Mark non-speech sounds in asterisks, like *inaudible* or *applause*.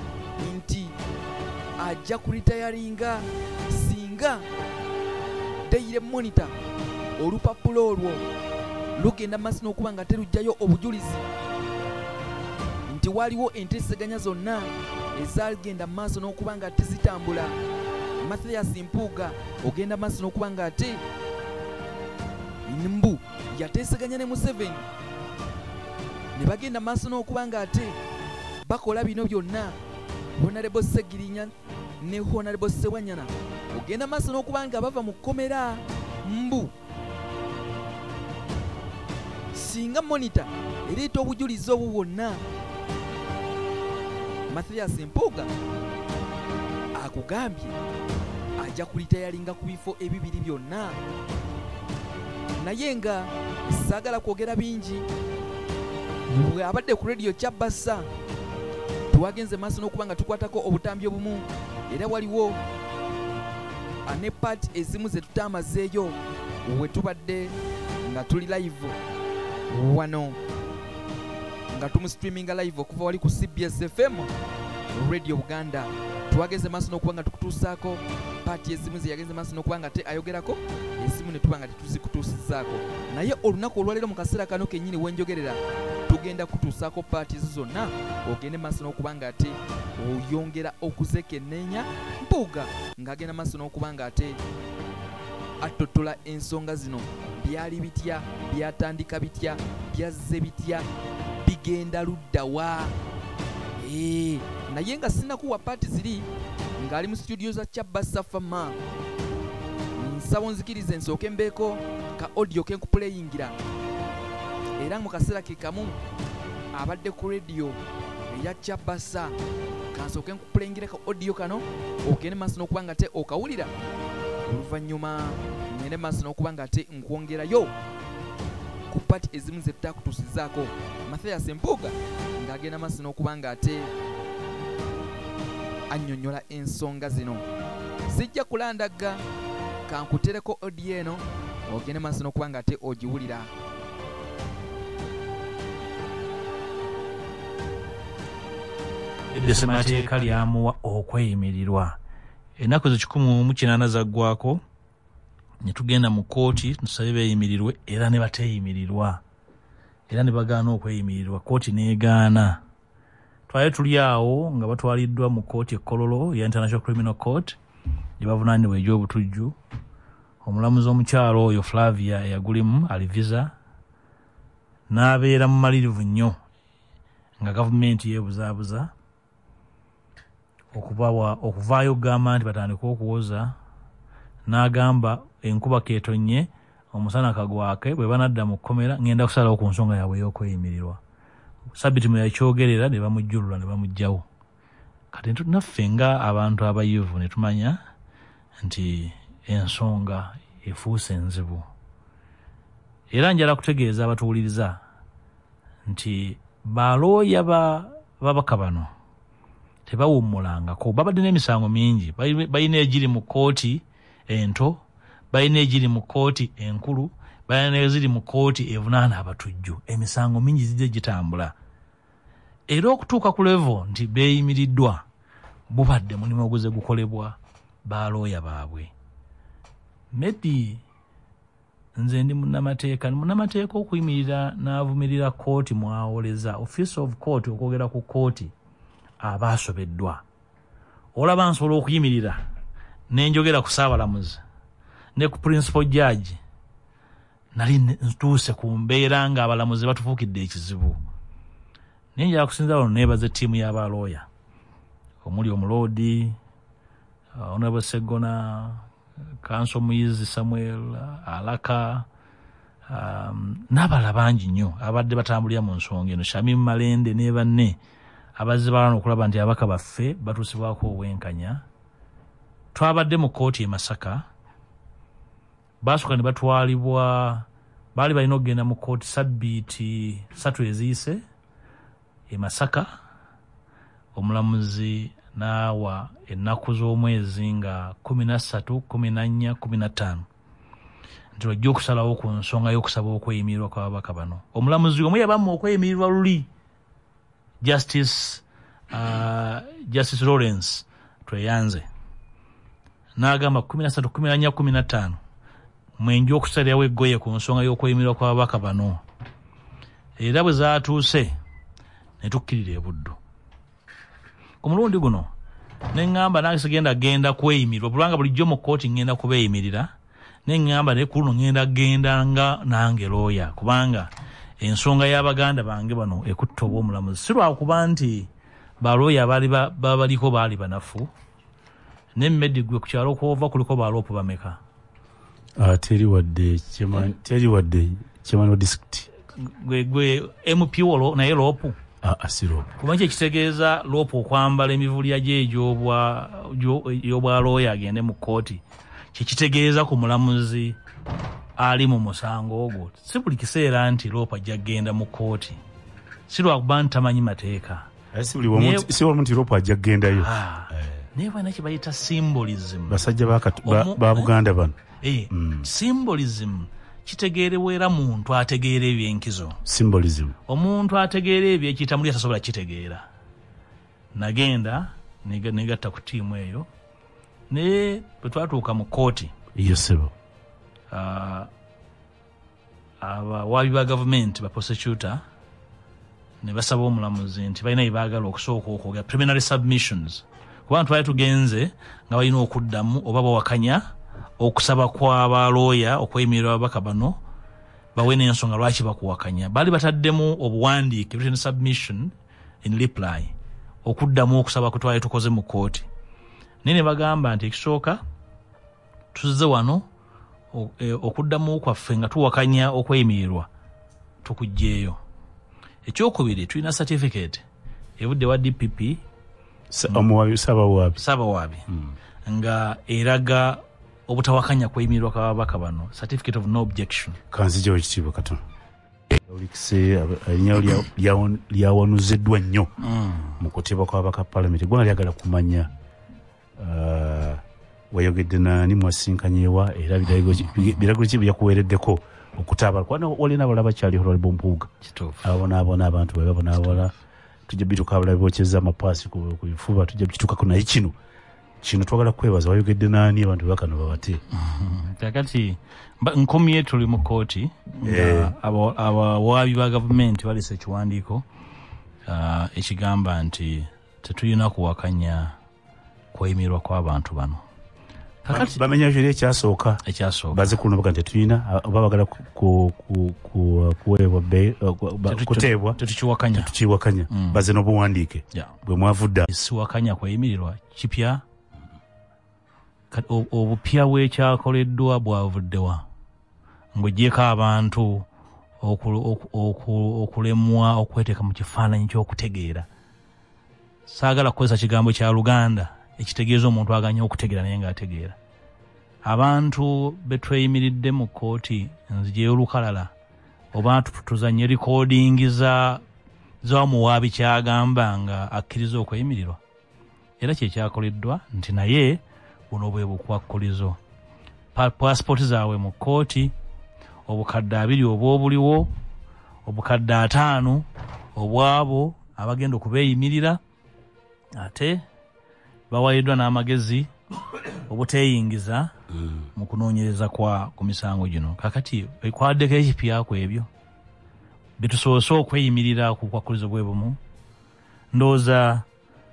nti ajja kuritayalinga singa dayire monita olupapula olwo lugenda maaso n'okuba nga terugjayo obujulizi nti waliwo enteeseganya zonna ezagenda maaso n'okuba nga tezitambula mathayas mpuuga ogenda maaso n'okuba nga ate mbu yateeseganya ne museveni. Ne bagenda maaso n'okuba nga ate bakola bino byonna. Honarebo segirinya ne honarebo sewanyana ogenda maaso n'okuba nga bava mu kkomera. Mbu singa monita ereeta obujulizi obwo bwonna mathayas mpuuga akugambye ajja kulitayalinga ku bifo ebibiri byonna. Naye nga saagala kwogera bingi bwe abadde ku rediyo kyabasa twagenze maaso n'okuba nga tukwatako obutambi obumu. Era waliwo ne paati ezimu ze tutaamazeeyo we tubadde nga tuli live wano nga tumusitreaminga live okuva wali ku cbs fm radio buganda. Twagenze maaso n'okuba nga tukutuusaako paati ezimu ze yagenze maaso n'okuba nga te ayogerako ezimu ne tuba nga tetuzikutuusizaako naye olunaku olwaleero mu kaseera kano kennyini wenjogerera tugenda kutuusaako paati ezo zonna ogende maaso n'okuba nga ate oyongera okuzekenneenya mpuuga ng'agenda maaso n'okuba nga ate atottola ensonga zino. Byali bitya? Byatandika bitya? Byazze bitya? Bigenda luddawa ee naye nga sinnakuwa paati ziri ng'ali mu studio za kyabasa fama nsaba onzikirize nsooke mbeeko ka audio ke nkupuleyingira. Era mu kaseera ke kamu abadde ku rediyo eya kyabasa kansooke nkupuleyingira ka audio kano ogende maaso n'okuba nga te okawulira oluvannyuma ngende maaso n'okuba nga ate nkwongerayo ku pati ezimu ze tutakutuusizaako. Mathayas mpuuga ng'agenda maaso n'okuba nga ate annyonnyola ensonga zino. Zijja kulandagga kankutereko odi eno ogende maaso n'okuba nga ate ogiwulira. Edde ssemateeka lyamuwa okweyimirirwa ennaku ezo kikumi mu kinaana zaggwako ne tugenda mu kooti tusabe beeyimirirwe era ne bateeyimirirwa era ne bagaana okweyimirirwa kooti n'egaana. Twali tuli awo nga batwaliddwa mu kooti ekololo ya international criminal court gye bavunaanibwa egy'obutujju. Omulamuzi omukyalo oyo flavia eyagulimu alivisa n'abeera mumalirivu nnyo nga gavumenti yeebuzaabuza okuvaayo okugamba nti batandike okuwoza n'agamba enkuba keetonye omusana kagwake bwe banadda mu kkomera ngenda kusalawo ku nsonga yaabwe ey'okweyimirirwa sabiti mwe yakyogerera ne bamujjulula ne bamugjawo. Kati naffe nga abantu abayivu ne tumanya nti ensonga efuuse enzibu. Era njala kutegeeza abatuwuliriza nti balooya ba babaka bano tebawummulangako. Babadde n'emisango mingi. Balina egiri mu kooti ento balina egiri mu kooti enkulu balina eziri mu kooti evunaana abatujju. Emisango mingi zijja gitambula. Era okutuuka ku levo nti beeyimiriddwa bubadde mulimu oguze gukolebwa balooya baabwe. Maybe nze ndi munnamateeka. Munnamateeka okuyimirira n'avumirira kooti mwawoleza. Office of court okwogera ku kooti aba asobeddwa olaba nsobola okuyimirira nenjogera ku saabalamuzi ne ku principal judge nali ne- ntuuse ku mbeera nga abalamuzi batufuukidde ekizibu. Naye njala kusinza wano neebaza ettiimu y'abalooya omuli omuloodi uh, honorable segona kanso muyizi samuel alaka um, n'abalala bangi nnyo abadde batambulira mu nsonga eno. Shami malende ne banne abazze balwana okulaba nti abaka baffe batuusibwako obwenkanya. Twabadde mu kooti e masaka baasooka ne batwalibwa baali balina okugenda mu kooti sabbiiti satu eziyise e masaka. Omulamuzi n'awa ennaku z'omwezi nga kumi na ssatu kumi na nnya kumi na ttaano nti bajja okusalawo ku nsonga y'okusaba okweyimirirwa kw'ababaka bano. Omulamuzi omu yabamma okweyimirirwa luli justice uh, justice lawrence tweyanze n'agamba kumi na ssatu kumi na nnya kumi na ttaano mwenja okusalirawo eggoye ku nsonga y'okweyimirirwa kw'ababaka bano. Era bwe zaatuuse ne tukkirira ebuddu ku mulundi guno ne ŋŋamba nange sigenda genda kweyimirirwa bulanga bulijjo mu kooti ŋŋenda kubeeyimirira ne ŋŋamba naye ku luno ŋŋenda genda nga nange looya kubanga ensonga y'abaganda bange bano ekutta oba omulamuzi si lwakuba nti balooya abaali ba- babaliko baali banafu nemmedi gwe ku kyalo kwova kuliko baloopu bameka? Ah, teri wadde chairman wa district. Gwe gwe mp wolo naye loopu rope kumanyi ekitegeeza loopu okwambala emivulya gye egy'obwa- gyo- ey'obwalooya agende mu kooti kyekitegeeza ku mulamuzi ali mu musango ogwo. Si buli kiseera nti loopu ajja kgenda mu kooti si lwakuba nti tamanyi mateeka. Si wamu nti- rope ajja kgendayo. Ah, naye bwena kye bayita symbolism. Basajja ba ba buganda bano. Eh, Mm. symbolism kitegeerebwa era muntu ategeera ebyenkizo. Symbolism. Omuntu ategeera ebyekiyita muli atasobola kitegeera. Nagenda nega- negatta ku ttiimu eyo. Naye bwe twatuuka mu kooti iyo sebo ah, abawaabi ba gavumenti ba prosecutor ne basaba omulamuzi nti balina bye baagala okusooka okwogera preliminary submissions. Kubanga twali tugenze nga balina okuddamu oba bawakanya okusaba kw'abalooya okweyimirira ababaka bano bawe n'ensonga lwaki bakuwakanya. Baali bataddemu obuwandiike written submission in reply okuddamu okusaba kwe twali tukoze mu kooti naye ne bagamba nti ekisooka tuzze wano okuddamu kwaffe nga tuwakanya okweyimirirwa tukugjeeyo. Ekyokubiri tulina certificate evudde wa dpp Sa- omuwabi saabawaabi saabawaabi nga eraga obutawakanya kweyimirirwa kwababaka bano certificate of no objection. Kanzijawo ekitiibwa katono olikise erinnya lya- lyawa- lyawanuziddwa nnyo mu kuteebwa kw'abaka palamenti gwona lyagala kumanya ah, wayogedde nani mwasinkanyewa era biragiro ki- byakuweereddeko okutaabala. Kubana walina abalala bakyaliho lwali bumpuuga. Kituufu. Abonaabona abantu bwe babonaabona tujja bituuka abalala bokyeza amapaasi ku bifuba tujja bituukako naye kino kino twagala kwebaza wayogedde nani abantu bakano babate. *laughs* Kakati nkomye tuli mu kooti Eh. nga aba- abawaabi ba gavumenti balesa ekiwandiiko ah, ekigamba nti tetulina kuwakanya kweyimirwa kw'abantu bano kakati. Bamenya kyo eri ekyasooka ekyasooka baze kuno baga nti tetulina oba bagala ku- ku- ku- ku- kuweebwa kuteebwa. tetukiwakanya. Tukiwakanya baze n'obuwandiike. Bwe mwavudda. Siwakanya kweyimirirwa kipya? Obupya bwekyakoleddwa bwavuddewa ng'ogyeko abantu okulemwa okweteeka mu kifaananyi ky'okutegeera. Saagala kukozesa kigambo kya luganda ekitegeeza omuntu aganya okutegeera naye ng'ategeera. Abantu betweyimiridde mu kooti nzija y'olukalala oba tu- tuzanye rikoodingi za zamuwaabi kyagamba nga akkiriza okweyimirirwa era kyekyakoleddwa nti naye buno bwe bukwakkulizo Pa- paasipooti zaabwe mu kkooti obukadde abiri oba obuliwo obukadde ataano obwabo abagenda okubeeyimirira ate bawayiddwa n'amagezi obuteeyingiza mu kunoonyereza kwa ku misango gino. Kakati ekwaddeko ekipyaku ebyo byetusoose okweyimirira ku bukwakulizo bwe bumu. Ndowooza